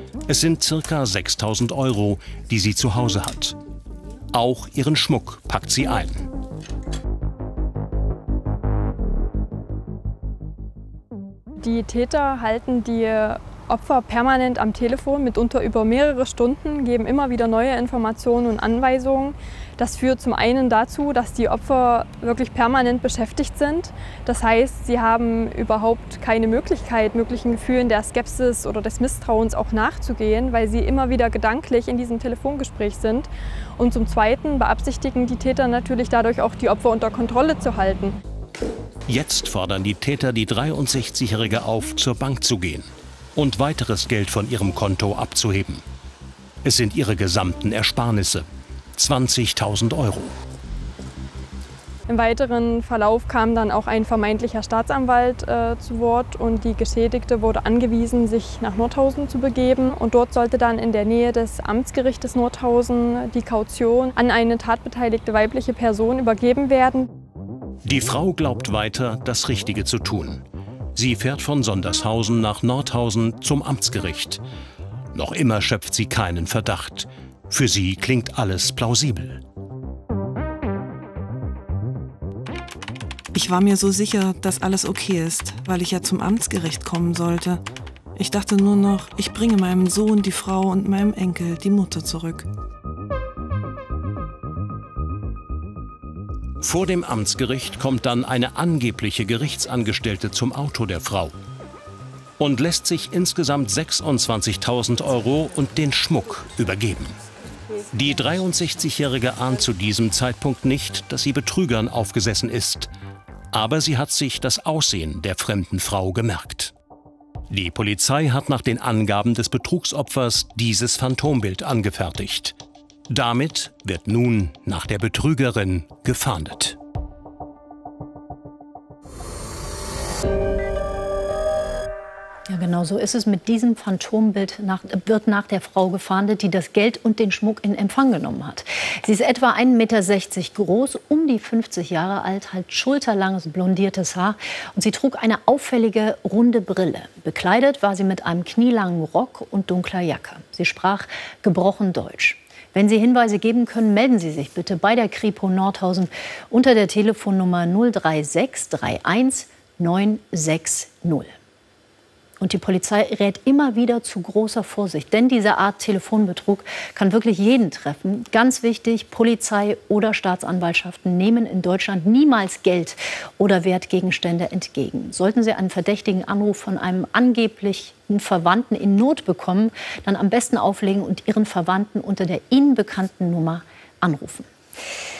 Es sind circa 6000 Euro, die sie zu Hause hat. Auch ihren Schmuck packt sie ein. Die Täter halten die Opfer permanent am Telefon, mitunter über mehrere Stunden, geben immer wieder neue Informationen und Anweisungen. Das führt zum einen dazu, dass die Opfer wirklich permanent beschäftigt sind. Das heißt, sie haben überhaupt keine Möglichkeit, möglichen Gefühlen der Skepsis oder des Misstrauens auch nachzugehen, weil sie immer wieder gedanklich in diesem Telefongespräch sind. Und zum Zweiten beabsichtigen die Täter natürlich dadurch auch, die Opfer unter Kontrolle zu halten. Jetzt fordern die Täter die 63-Jährige auf, zur Bank zu gehen und weiteres Geld von ihrem Konto abzuheben. Es sind ihre gesamten Ersparnisse. 20.000 Euro. Im weiteren Verlauf kam dann auch ein vermeintlicher Staatsanwalt äh, zu Wort und die Geschädigte wurde angewiesen, sich nach Nordhausen zu begeben. Und dort sollte dann in der Nähe des Amtsgerichtes Nordhausen die Kaution an eine tatbeteiligte weibliche Person übergeben werden. Die Frau glaubt weiter, das Richtige zu tun. Sie fährt von Sondershausen nach Nordhausen zum Amtsgericht. Noch immer schöpft sie keinen Verdacht. Für sie klingt alles plausibel. Ich war mir so sicher, dass alles okay ist, weil ich ja zum Amtsgericht kommen sollte. Ich dachte nur noch, ich bringe meinem Sohn die Frau und meinem Enkel die Mutter zurück. Vor dem Amtsgericht kommt dann eine angebliche Gerichtsangestellte zum Auto der Frau und lässt sich insgesamt 26.000 Euro und den Schmuck übergeben. Die 63-Jährige ahnt zu diesem Zeitpunkt nicht, dass sie Betrügern aufgesessen ist. Aber sie hat sich das Aussehen der fremden Frau gemerkt. Die Polizei hat nach den Angaben des Betrugsopfers dieses Phantombild angefertigt. Damit wird nun nach der Betrügerin gefahndet. Ja, genau so ist es. Mit diesem Phantombild nach, wird nach der Frau gefahndet, die das Geld und den Schmuck in Empfang genommen hat. Sie ist etwa 1,60 Meter groß, um die 50 Jahre alt, hat schulterlanges blondiertes Haar und sie trug eine auffällige runde Brille. Bekleidet war sie mit einem knielangen Rock und dunkler Jacke. Sie sprach gebrochen Deutsch. Wenn Sie Hinweise geben können, melden Sie sich bitte bei der Kripo Nordhausen unter der Telefonnummer 03631 960. Und die Polizei rät immer wieder zu großer Vorsicht, denn diese Art Telefonbetrug kann wirklich jeden treffen. Ganz wichtig, Polizei oder Staatsanwaltschaften nehmen in Deutschland niemals Geld oder Wertgegenstände entgegen. Sollten Sie einen verdächtigen Anruf von einem angeblichen Verwandten in Not bekommen, dann am besten auflegen und Ihren Verwandten unter der Ihnen bekannten Nummer anrufen.